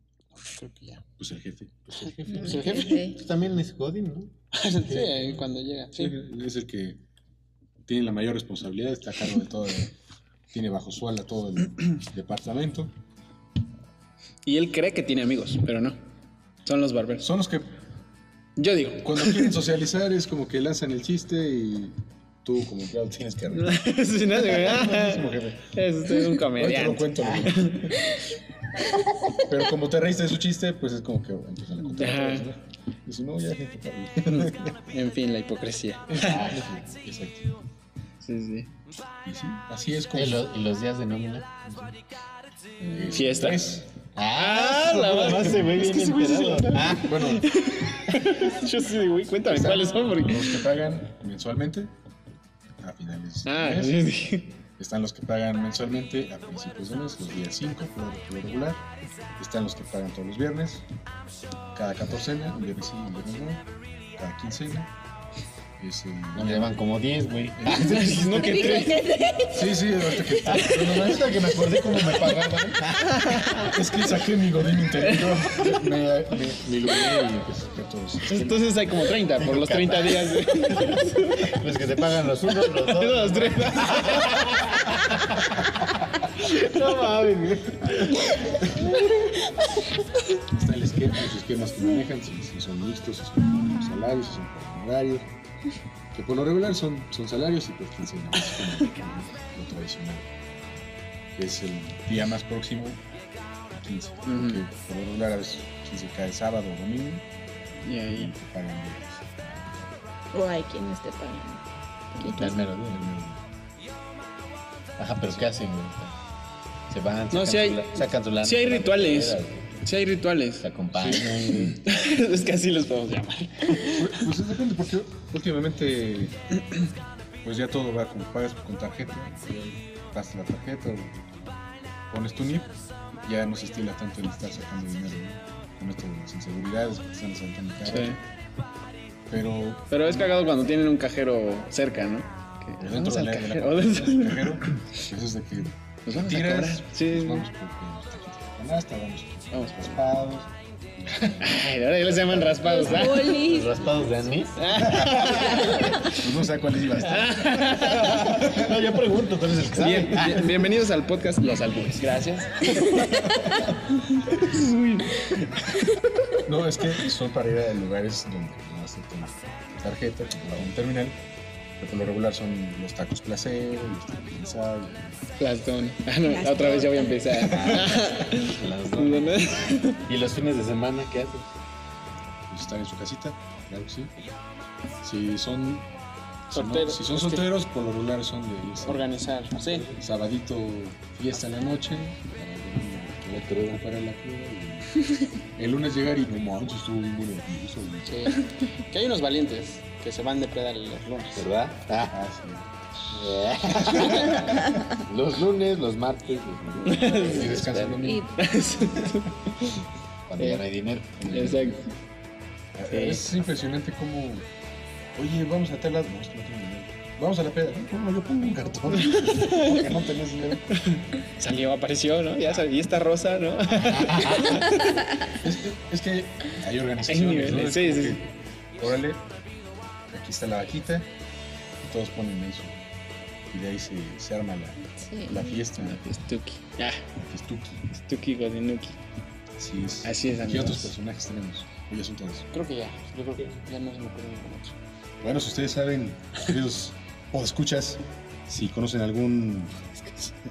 Creo que ya. pues el jefe Pues el jefe. jefe. Pues también es Godin, ¿no? Sí, ahí cuando llega. Sí. es el que tiene la mayor responsabilidad, está a cargo de todo, el- tiene bajo su ala todo el departamento. Y él cree que tiene amigos, pero no. Son los barberos. Son los que Yo digo. cuando quieren socializar es como que lanzan el chiste y tú como empleado tienes que arreglar. Sí, no, digo, ah, este es un Ahorita lo comediante. cuento. ¿no? Pero como te reíste de su chiste, pues es como que bueno, empiezan a contar Ajá. otra vez, ¿no? Y si no, ya gente, En fin, la hipocresía. Exacto. Sí, sí. Y sí, así es como Y lo- y los días de nómina. eh, Fiesta. es. Ah, la Nada más verdad. se ve bien enterado. Ah, Bueno, Yo sí digo, güey, cuéntame Está. cuáles son. Porque... Los que pagan mensualmente a finales de Ah, mes. sí, sí. Están los que pagan mensualmente a principios de mes, los días 5, por lo regular. Están los que pagan todos los viernes, cada catorcena, un viernes sí, un viernes no, cada quincena. Es el- donde van como 10, güey. No que tres. Sí, sí, ahorita que está. Ahorita que me acordé cómo me pagaban. Es que saqué mi godín interior. Me, me, me iluminé y pues, que todos. Entonces hay como 30 por los 30 días. güey. Los que te pagan los unos, los dos. Los tres. No mames, güey. Está el esquema, los esquemas que manejan, si, si son mixtos, si son por salarios, si son por honorarios, que por lo regular son, son salarios y pues, por quincenas, es como lo tradicional, que es el día más próximo, 15, Ujú. porque por lo regular a veces 15 cae sábado o domingo Y y ahí. te pagan viernes. O hay quien no esté pagando. Quitas. Primero, güey. Ajá, pero ¿qué hacen, güey? Se van, sacan No, sí hay- su la- sacan su lana. Sí hay rituales. Sí hay rituales. Se acompañan. Es que así los podemos llamar. Pues- Pues depende, porque últimamente pues ya todo va como pagas con tarjeta, pasas la tarjeta, pones tu NIP, ya no se estila tanto el estar sacando dinero, ¿no? Con esto de las inseguridades que te están saltando cada Sí. Pues rato. Pero Pero es cagado cuando tienen un cajero cerca, ¿no? Que, dentro vamos de al la, de la cajero. cuenta del cajero, pues es de que Nos vamos a tiras, cobrar. Sí. pues vamos por por los taquitos de canasta, vamos por Vamos. los raspados, Ay, ahora ya les llaman raspados, ¿ah? Los Boli. raspados de anís. pues no sé a cuáles ibas. No, yo pregunto, tú eres el que Bien- bien- bienvenidos al podcast Los Álbumes. Gracias. No, es que son para ir a lugares donde no aceptan tarjeta, como un terminal. Pero por lo regular son los tacos placer, los tacos de sal, Plastón. Ah, no, otra vez ya voy a empezar. Las dos. ¿Y los fines de semana qué haces? pues están en su casita, claro que sí. Si son, si no- Solteros, si son este. solteros, por lo regular son de ese Organizar. Sí. sabadito fiesta en la noche. para la cruda, Para la cruda, y El lunes llegar y no manches, estuvo bien bueno. y eso, y eso. Que hay unos valientes que se van de predar los lunes. ¿Verdad? Ah, Ah. sí. Los lunes, los martes, los Y descansa el Y domingo. cuando ya no hay dinero. Exacto. Es impresionante cómo, oye, vamos a tal lado. No, es que no tengo dinero. Vamos a la peda. ¿Cómo yo pongo un cartón? Porque no tenés dinero. Salió, apareció, ¿no? Ya sabía, y esta rosa, ¿no? Es, es que hay organizaciones. Hay niveles, ¿no? Es sí, como sí, que, Órale, aquí está la vaquita. y todos ponen eso. Y de ahí se, se arma la, Sí. la fiesta, la Stuki. Ah, fiestuki. Stuki Godinuki. Así es. Así es, ¿Qué amigos. otros personajes tenemos? Oye, son todos. Creo que ya. Yo creo que ya no se me ocurre ningún otro. Bueno, si ustedes saben, queridos escuchas, si conocen algún.